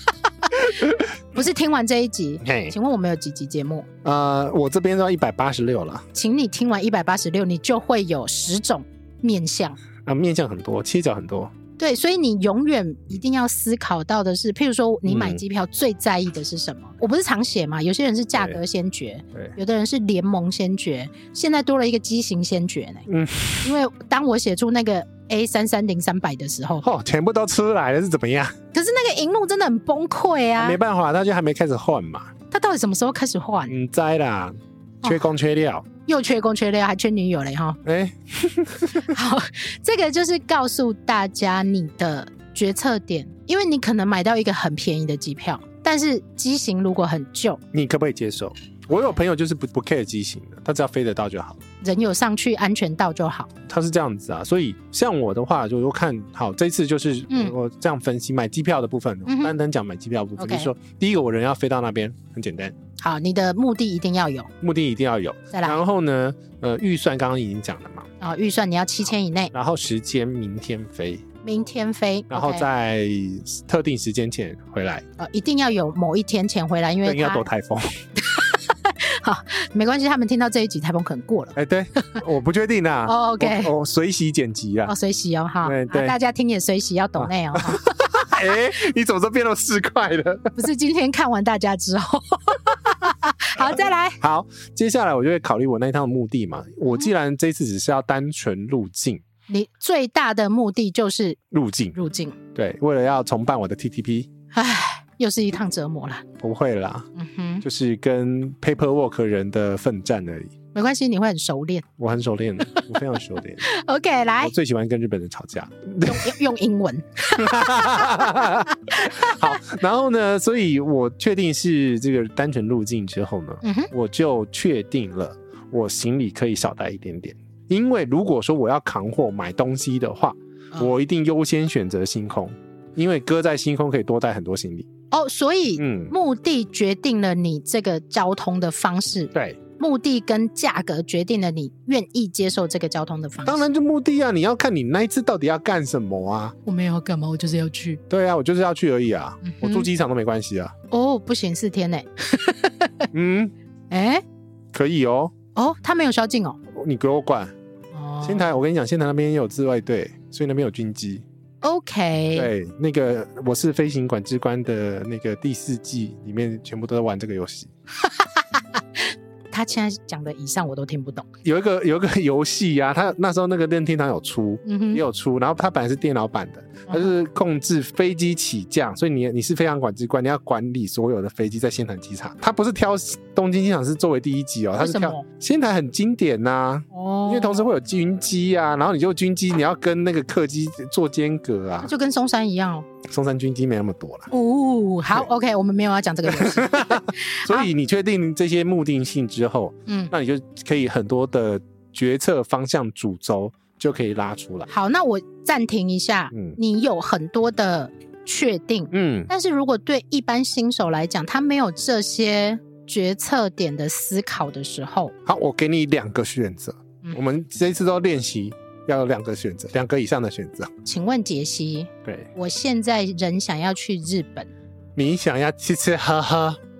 不是听完这一集，嘿，请问我们有几集节目？ 呃，我这边到一百八十六了，请你听完一百八十六，你就会有十种面相。啊，面向很多，切角很多，对，所以你永远一定要思考到的是，譬如说你买嗯机票最在意的是什么？我不是常写嘛，有些人是价格先决，对，有的人是联盟先决，现在多了一个机型先决呢。嗯，因为当我写出那个 A 三三零三百的时候，哦，全部都出来了是怎么样？可是那个荧幕真的很崩溃啊没！办法，他就还没开始换嘛，他到底什么时候开始换？嗯，栽啦，缺工缺料，又缺工缺料，还缺女友嘞哈！哎、好，这个就是告诉大家你的决策点，因为你可能买到一个很便宜的机票，但是机型如果很旧，你可不可以接受？我有朋友就是不不 care 机型的，他只要飞得到就好。人有上去安全到就好。他是这样子啊，所以像我的话，就都看好这次就是嗯我这样分析买机票的部分嗯哼，单单讲买机票的部分， OK 就是说第一个我人要飞到那边很简单，好，你的目的一定要有，目的一定要有，再来然后呢，呃，预算刚刚已经讲了嘛，啊、预算你要七千以内，然后时间明天飞，明天飞，然后 OK 在特定时间前回来，呃一定要有某一天前回来，因对，为应该他躲台风。 没关系，他们听到这一集台风可能过了。哎，对，我不确定啦。哦，OK 我我随喜剪辑啦哦，。随喜哦哈，对啊对大家听也随喜，要懂内哦， 哈哎，你怎么都变到四块了？不是今天看完大家之后， 好再来，好，接下来我就会考虑我那一趟的目的嘛。我既然这次只是要单纯入境，你最大的目的就是入境入境，对，为了要重办我的 TTP，唉，又是一趟折磨了。不会啦，嗯哼，就是跟 paperwork 人的奋战而已。没关系，你会很熟练。我很熟练的，我非常熟练。 OK，来我最喜欢跟日本人吵架。 用用英文，好，然后呢，所以我确定是这个单纯入境之后呢，嗯哼，我就确定了我行李可以少带一点点，因为如果说我要扛货买东西的话，嗯我一定优先选择星空，因为搁在星空可以多带很多行李。哦，所以嗯，目的决定了你这个交通的方式，对，目的跟价格决定了你愿意接受这个交通的方式。当，然就目的啊，你要看你那一次到底要干什么啊。我没有要干嘛，我就是要去。对啊，我就是要去而已啊，嗯哼我住机场都没关 系啊。哦，不行，四天呢？嗯，哎，可以哦，哦，他没有宵禁哦。你给我管。哦，仙台，我跟你讲，仙台那边也有自卫队，所以那边有军机。 OK，对，那个我是飞行管制官的那个第四季里面，全部都在玩这个游戏。他现在讲的以上我都听不懂。有一个有一个游戏啊，它那时候那个任天堂有出，嗯也哼，有出，然后它本来是电脑版的，它就是控制飞机起降，所以你你是飞航管制官，你要管理所有的飞机在仙台机场。它不是挑东京机场是作为第一级哦，它是为什挑么仙台很经典呐、哦因为同时会有军机啊，然后你就军机你要跟那个客机做间隔啊那，就跟松山一样哦。松山军机没那么多啦。哦，好对，OK，我们没有要讲这个 游戏。所啊以你确定这些目的性之后，嗯，那你就可以很多的决策方向主轴就可以拉出来。好，那我暂停一下。嗯你有很多的确定，嗯，但是如果对一般新手来讲，他没有这些决策点的思考的时候，好，我给你两个选择嗯。我们这一次都练习要有两个选择，两个以上的选择。请问杰西，对，我现在人想要去日本，你想要吃吃喝喝，